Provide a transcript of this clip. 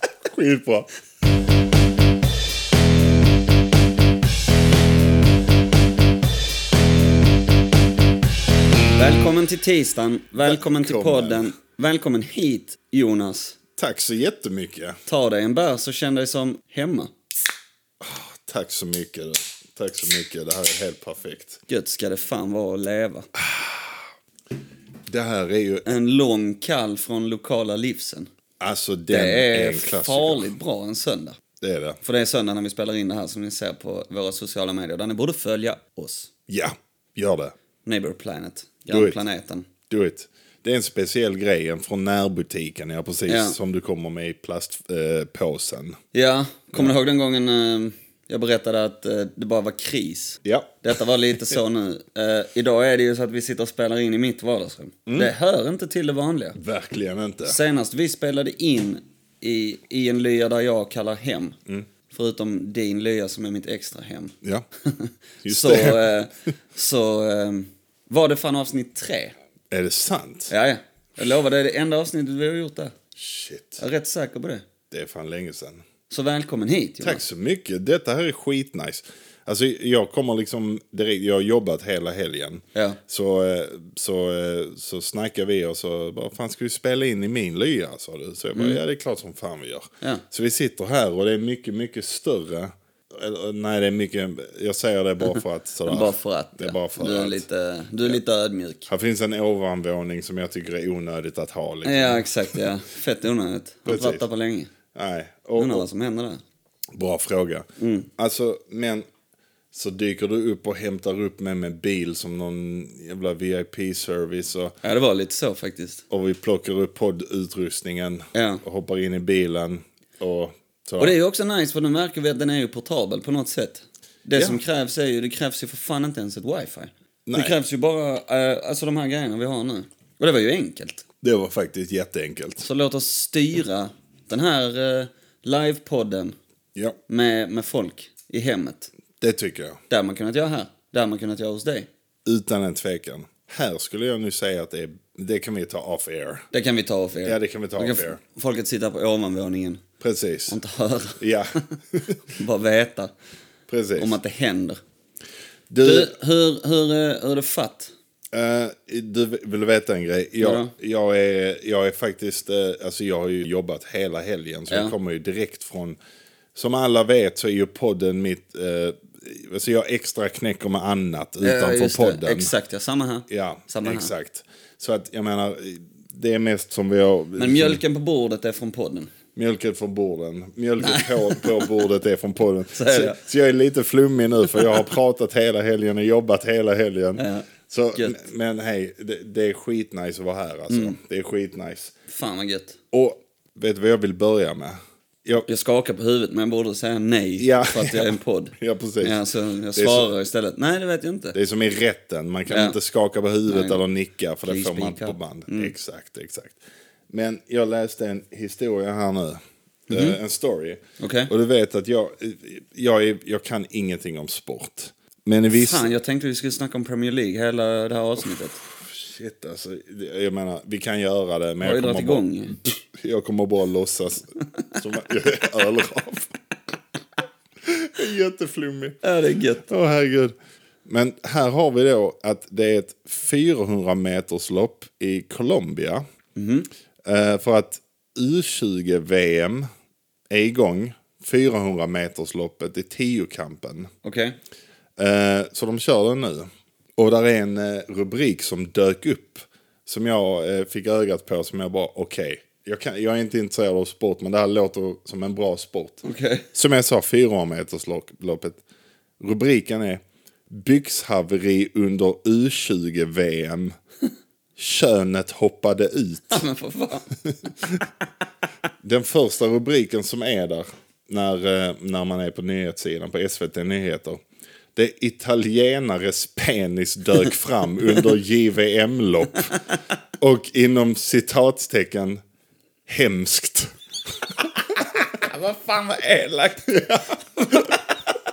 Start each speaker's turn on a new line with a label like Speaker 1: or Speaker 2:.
Speaker 1: Skitbra.
Speaker 2: Välkommen till tisdagen, välkommen till
Speaker 1: Välkommen.
Speaker 2: podden, välkommen hit Jonas.
Speaker 1: Tack så jättemycket.
Speaker 2: Ta dig en bärs och känn dig som hemma.
Speaker 1: Tack så mycket. du. Tack så mycket. Det här är helt perfekt.
Speaker 2: Gött ska det fan vara att leva.
Speaker 1: Det här är ju...
Speaker 2: En lång kall från lokala livsen.
Speaker 1: Alltså den
Speaker 2: Det
Speaker 1: är,
Speaker 2: är
Speaker 1: en klassiker.
Speaker 2: farligt bra en söndag.
Speaker 1: Det är det.
Speaker 2: För det är söndag när vi spelar in det här som ni ser på våra sociala medier. Där ni borde följa oss.
Speaker 1: Ja, gör det.
Speaker 2: Neighbor Planet.
Speaker 1: Do it.
Speaker 2: Grannplaneten.
Speaker 1: Do it. Det är en speciell grej. En från närbutiken. Ja, precis.
Speaker 2: Ja.
Speaker 1: Som du kommer med i plastpåsen. Eh, påsen.
Speaker 2: Ja, kommer ni ihåg den gången eh, jag berättade att eh, det bara var kris?
Speaker 1: ja.
Speaker 2: Detta var lite så nu. Eh, idag är det ju så att vi sitter och spelar in i mitt vardagsrum.
Speaker 1: Mm.
Speaker 2: Det hör inte till det vanliga.
Speaker 1: Verkligen inte.
Speaker 2: Senast vi spelade in i, i en lya där jag kallar hem.
Speaker 1: Mm.
Speaker 2: Förutom din lya som är mitt extra hem.
Speaker 1: Ja. Just
Speaker 2: så
Speaker 1: det.
Speaker 2: eh, så eh, var det fan avsnitt tre.
Speaker 1: Är det sant?
Speaker 2: Ja, ja. Jag lovar, det är det enda avsnittet vi har gjort där.
Speaker 1: Shit.
Speaker 2: Jag är rätt säker på det.
Speaker 1: Det är fan länge sedan.
Speaker 2: Så välkommen hit, Jonas.
Speaker 1: Tack så mycket. Detta här är skitnice. Alltså, jag kommer liksom direkt, jag har jobbat hela helgen.
Speaker 2: Ja.
Speaker 1: Så, eh, så, eh, så snackar vi och så, vad fan ska vi spela in i min lya? Sa du. Så jag bara, ja det är klart som fan vi gör.
Speaker 2: Mm. Ja.
Speaker 1: Så vi sitter här och det är mycket, mycket större. Eller, Nej, det är mycket, jag säger det bara för att. Sådär.
Speaker 2: Bara för att.
Speaker 1: Det är
Speaker 2: ja.
Speaker 1: bara för
Speaker 2: du är
Speaker 1: att.
Speaker 2: lite, du är lite ödmjuk.
Speaker 1: Här finns en ovanvåning som jag tycker är onödigt att ha. Liksom.
Speaker 2: Ja, exakt. Ja. Fett onödigt. Har inte
Speaker 1: Precis.
Speaker 2: varit där på länge.
Speaker 1: Nej. Och,
Speaker 2: Undrar vad som händer där.
Speaker 1: Bra fråga.
Speaker 2: Mm.
Speaker 1: Alltså, men så dyker du upp och hämtar upp mig med bil som någon jävla VIP-service och,
Speaker 2: Ja, det var lite så faktiskt.
Speaker 1: och vi plockar upp poddutrustningen
Speaker 2: Ja.
Speaker 1: och hoppar in i bilen och så.
Speaker 2: Och det är ju också nice, för nu märker vi att den är ju portabel på något sätt. Det
Speaker 1: Ja.
Speaker 2: som krävs är ju, det krävs ju för fan inte ens ett wifi.
Speaker 1: Nej.
Speaker 2: Det krävs ju bara, eh, alltså de här grejerna vi har nu. Och det var ju enkelt.
Speaker 1: det var faktiskt jätteenkelt.
Speaker 2: Så låt oss styra den här eh, livepodden
Speaker 1: Ja,
Speaker 2: med, med folk i hemmet.
Speaker 1: det tycker jag.
Speaker 2: Det har man kunnat göra här. Det har man kunnat göra hos dig.
Speaker 1: Utan en tvekan. Här skulle jag nu säga att det, är, det kan vi ta off air.
Speaker 2: Det kan vi ta off er.
Speaker 1: Ja, det kan vi ta
Speaker 2: Då
Speaker 1: off
Speaker 2: f-
Speaker 1: air.
Speaker 2: Folket sitta på ovanvåningen
Speaker 1: Precis.
Speaker 2: och inte höra.
Speaker 1: Ja,
Speaker 2: Bara veta
Speaker 1: precis.
Speaker 2: om att det händer.
Speaker 1: Du,
Speaker 2: Du, hur, hur, eh, hur är det fatt?
Speaker 1: Eh, du vill veta en grej? Jag,
Speaker 2: Vadå?
Speaker 1: jag, är, jag är faktiskt, eh, alltså jag har ju jobbat hela helgen så
Speaker 2: Ja.
Speaker 1: jag kommer ju direkt från, som alla vet så är ju podden mitt, eh, alltså jag extra knäcker med annat
Speaker 2: Ja,
Speaker 1: utanför
Speaker 2: just det.
Speaker 1: podden.
Speaker 2: Exakt, ja. Samma här.
Speaker 1: Ja,
Speaker 2: Samma här.
Speaker 1: exakt. Så att jag menar, det är mest som vi har...
Speaker 2: Men mjölken på bordet är från podden.
Speaker 1: Mjölken från borden. Mjölken på, på bordet är från podden. Så,
Speaker 2: är
Speaker 1: så,
Speaker 2: det.
Speaker 1: jag är lite flummig nu för jag har pratat hela helgen och jobbat hela helgen.
Speaker 2: Ja,
Speaker 1: så,
Speaker 2: gött. Mm.
Speaker 1: m- men hej, det, det är skitnice att vara här alltså. Det är skitnice.
Speaker 2: Fan vad gött.
Speaker 1: Och vet du vad jag vill börja med? Jag,
Speaker 2: Jag skakar på huvudet men jag borde säga nej
Speaker 1: Ja,
Speaker 2: för att jag är en podd.
Speaker 1: ja, precis.
Speaker 2: Ja, så
Speaker 1: Det är
Speaker 2: jag
Speaker 1: så-
Speaker 2: svarar istället. Nej, det vet jag inte.
Speaker 1: det är som i rätten, man kan
Speaker 2: Ja.
Speaker 1: inte skaka på huvudet
Speaker 2: Nej. Mm.
Speaker 1: eller nicka för det
Speaker 2: Please
Speaker 1: får man
Speaker 2: speak
Speaker 1: på
Speaker 2: up.
Speaker 1: band. Exakt, exakt. Men jag läste en historia här nu. Eh, En story.
Speaker 2: Mhm. Okej.
Speaker 1: Och du vet att jag, jag, är, jag kan ingenting om sport. Men i vissa...
Speaker 2: Fan, jag tänkte vi skulle snacka om Premier League hela det här avsnittet.
Speaker 1: Shit, alltså, det- jag menar, vi kan göra det, men
Speaker 2: Har
Speaker 1: jag
Speaker 2: vi
Speaker 1: kommer,
Speaker 2: dragit
Speaker 1: bara,
Speaker 2: igång?
Speaker 1: jag kommer bara låtsas som att jag är ölrav. Jätteflummig.
Speaker 2: Ja, det är gött.
Speaker 1: Åh, herregud. Men här har vi då att det är ett 400 meters lopp i Colombia. Eh, för att U20-VM är igång. 400 meters loppet i tiokampen.
Speaker 2: Okej.
Speaker 1: Eh, så de kör den nu. Och där är en eh, rubrik som dök upp. Som jag eh, fick ögat på som jag bara, okej. Jag, kan- jag är inte intresserad av sport men det här låter som en bra sport.
Speaker 2: Okej.
Speaker 1: Som jag sa, 400 metersloppet. Rubriken är Byxhaveri under U20-VM. Könet hoppade ut.
Speaker 2: Ja, men för fan.
Speaker 1: Den första rubriken som är där när, eh, när man är på nyhetssidan på SVT Nyheter. det italienares penis dök fram under JVM-lopp. Och inom citatstecken hemskt.
Speaker 2: Vad fan vad elakt.